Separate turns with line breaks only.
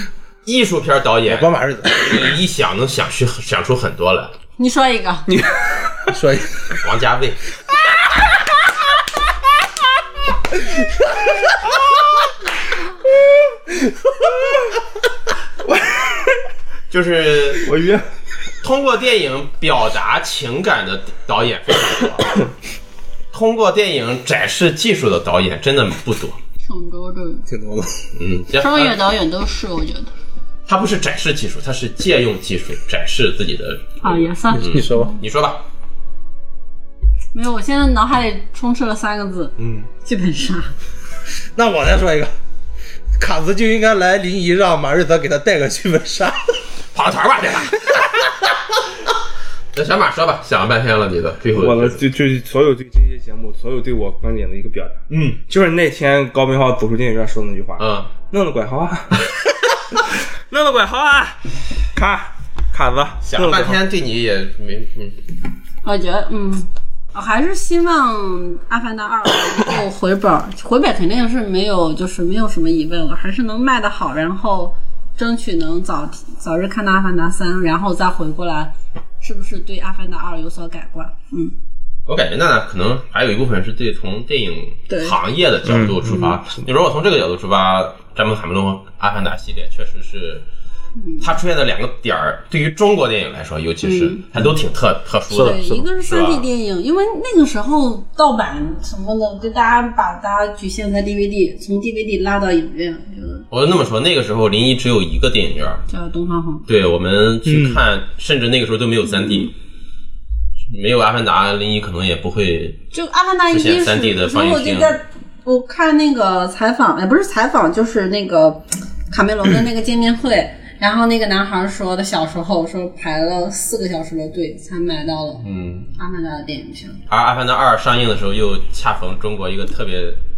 艺术片导
哎
演
我光把日子
你一想能想去想出很多来，
你说一个，
说一，
王家卫。 就是
我晕。
通过电影表达情感的导演非常多，啊通过电影展示技术的导演真的不多。
挺多的。
挺多的。
嗯，
专业导演都是，我觉得
他不是展示技术，他是借用技术展示自己的。
啊也算
你说吧，
你说吧，
没有。我现在脑海里充斥了三个字，
嗯，
剧本杀。
那我再说一个，卡子就应该来临沂，让马瑞泽给他带个剧本杀。
跑个团吧，这个。那小马说吧，想了半天了，你的最后
我的就就所有对这些节目，所有对我观点的一个表达，
嗯
就是那天高明浩走出电影院说的那句话，
嗯，
弄得拐好 啊，弄得拐好啊，卡卡子，
想
弄
了
得拐
半
好。
天对你也没嗯
我觉得，嗯，我还是希望《阿凡达二》能够回本儿，回本肯定是没有，就是没有什么疑问，我还是能卖得好，然后争取能早早日看到《阿凡达三》，然后再回过来，是不是对《阿凡达二》有所改观？嗯，
我感觉娜娜可能还有一部分是对从电影
对
行业的角度出发。你如果从这个角度出发，詹姆斯卡梅隆《阿凡达》系列确实是，
嗯
它出现的两个点儿，对于中国电影来说，尤其是
嗯
还都挺特特殊的
对，。一个是
是
三
吧
D 电影，因为那个时候盗版什么的，就大家把大家局限在 DVD，从 DVD 拉到影院，就是
我就那么说，那个时候临沂只有一个电影院儿，
叫东方红。
对我们
嗯
去看，甚至那个时候都没有三 D，、没
嗯
有《阿凡达》，临沂可能也不会。
就《阿凡达一》
出现
是，
3D 的放
如
映
果
厅
就在我看那个采访，也不是采访，就是那个卡梅隆的那个见面 会，然后那个男孩说的小时候说排了四个小时的队才买到了
嗯，
阿凡达的电影票。
而《阿凡达二》上映的时候，又恰逢中国一个特别、